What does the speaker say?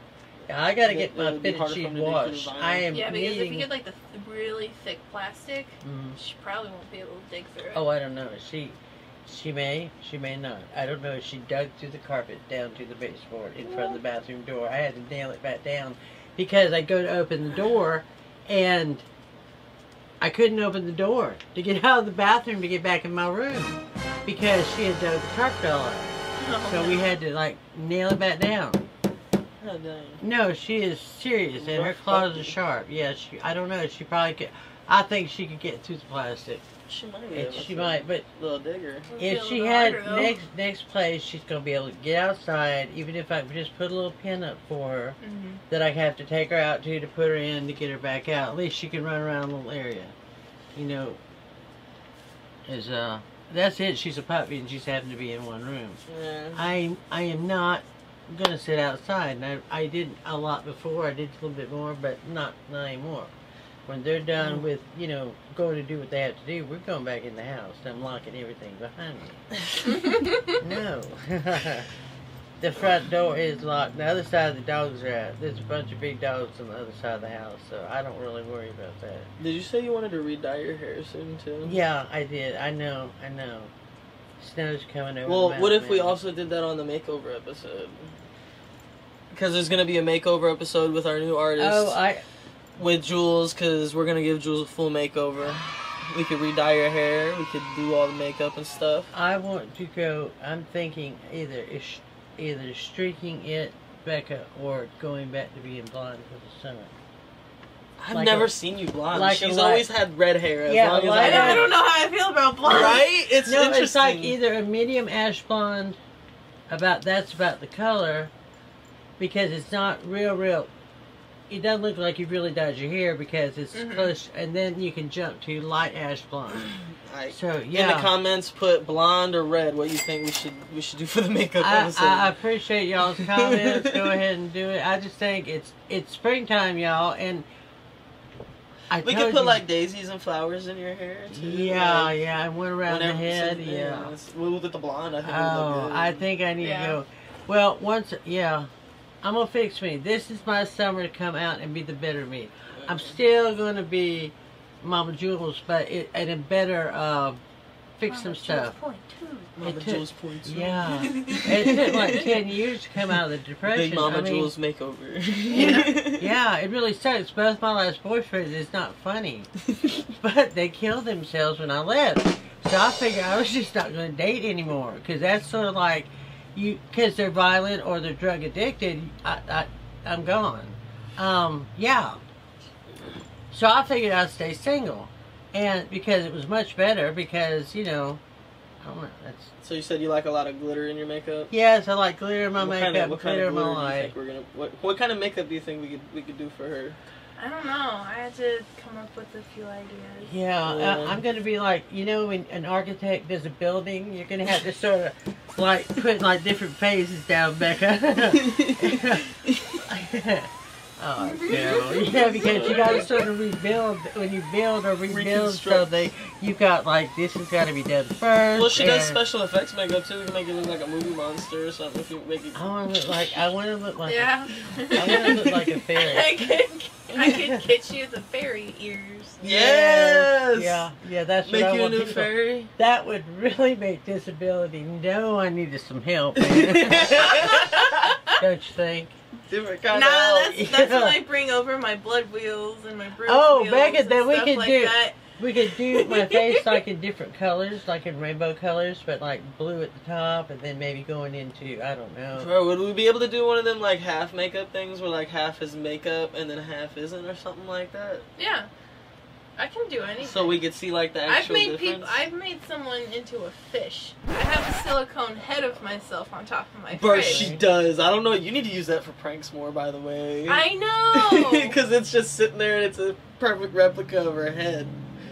I gotta get It my would fitted sheet them to do washed. I am Yeah, because if you get like the th- really thick plastic, Mm. she probably won't be able to dig through it. Oh, I don't know. She, she may, she may not. I don't know. She dug through the carpet down to the baseboard in front of the bathroom door. I had to nail it back down because I go to open the door, and I couldn't open the door to get out of the bathroom to get back in my room because she had dug the carpet all up. Oh, So we had to like nail it back down. God dang. No, she is serious, and her claws are sharp. Yeah, she. I don't know. She probably could. I think she could get through the plastic. She might be. And she might, but Little digger. If she had harder, next next place, she's gonna be able to get outside. Even if I just put a little pin up for her Mhm. that I have to take her out to to put her in to get her back out. At least she can run around a little area. You know. Is uh that's it. She's a puppy and she's having to be in one room. Yeah. I I am not gonna sit outside, and I I did a lot before. I did a little bit more, but not not anymore. When they're done Mm. with you know going to do what they have to do, we're going back in the house. I'm locking everything behind me. No, the front door is locked. The other side of the dogs are out. There's a bunch of big dogs on the other side of the house, so I don't really worry about that. Did you say you wanted to re-dye your hair soon too? Yeah, I did. I know. I know. Snow's coming over. Well, the what if we also did that on the makeover episode? Because there's gonna be a makeover episode with our new artist, Oh, I with Jules. Because we're gonna give Jules a full makeover. We could re-dye your hair. We could do all the makeup and stuff. I want to go. I'm thinking either either streaking it, Becca, or going back to being blonde for the summer. I've Like never a- seen you blonde. like She's always had red hair. As Yeah, long as I I don't know how I feel about blonde. Right? It's no, interesting. it's like either a medium ash blonde. About that's about the color, because it's not real, real. It doesn't look like you really dyed your hair because it's Mhm. close, and then you can jump to light ash blonde. Like, So In the comments, put blonde or red. What you think we should we should do for the makeup I, episode? I appreciate y'all's comments. Go ahead and do it. I just think it's it's springtime, y'all, and I we could put you- like daisies and flowers in your hair too. Yeah, like, yeah, I went around the head. Yeah. it's- Well, with the blonde, I think. it would look Oh. I think I need Yeah. to go. Well, once, yeah, I'm gonna fix me. This is my summer to come out and be the better me. I'm still gonna be Mama Jules, but it, and a better uh, fix some Mama stuff. Jules Point two. Mama took- Jules points. Yeah, it took like ten years to come out of the depression. Big Mama I mean, Jules makeover. Yeah. Yeah, it really sucks. Both my last boyfriends, it's not funny. But they killed themselves when I left. So I figured I was just not going to date anymore. Because that's sort of like, you, because they're violent or they're drug addicted, I, I, I'm gone. Um, yeah. So I figured I'd stay single. And because it was much better, because, you know, I don't know, that's, so you said you like a lot of glitter in your makeup. yes, I like glitter in my what makeup, kind of, what kind glitter of in my glitter do you life. gonna? What, what kind of makeup do you think we could we could do for her? I don't know. I had to come up with a few ideas. Yeah, uh, Yeah. I, I'm going to be like, you know, when an architect does a building, you're going to have to sort of like put like different phases down, Becca. oh, no. Yeah, because you got to sort of rebuild when you build or rebuild. So Reconstruct. they, you got like this has got to be done first. well, she does special effects makeup too. We can make it look like a movie monster or something. If you make it. I want to look like I want to look like Yeah. I want to look like a fairy. I could, I could get you the fairy ears. Yes. Yeah, yeah, that's Make what I you a want new people- fairy. That would really make disability. No, I needed some help. Don't you think? Different kind Nah, of. that's, that's when I bring over my blood wheels and my bruise Oh, wheels Becca, and then we stuff could like do- that. We could do my face like in different colors, like in rainbow colors, but like blue at the top, and then maybe going into I don't know. Bro, would we be able to do one of them like half makeup things where like half is makeup and then half isn't or something like that? Yeah, I can do anything. So we could see like the actual I've made difference. people. I've made someone into a fish. I have a silicone head of myself on top of my fridge. she does. I don't know. You need to use that for pranks more, by the way. I know. Because it's just sitting there and it's a perfect replica of her head.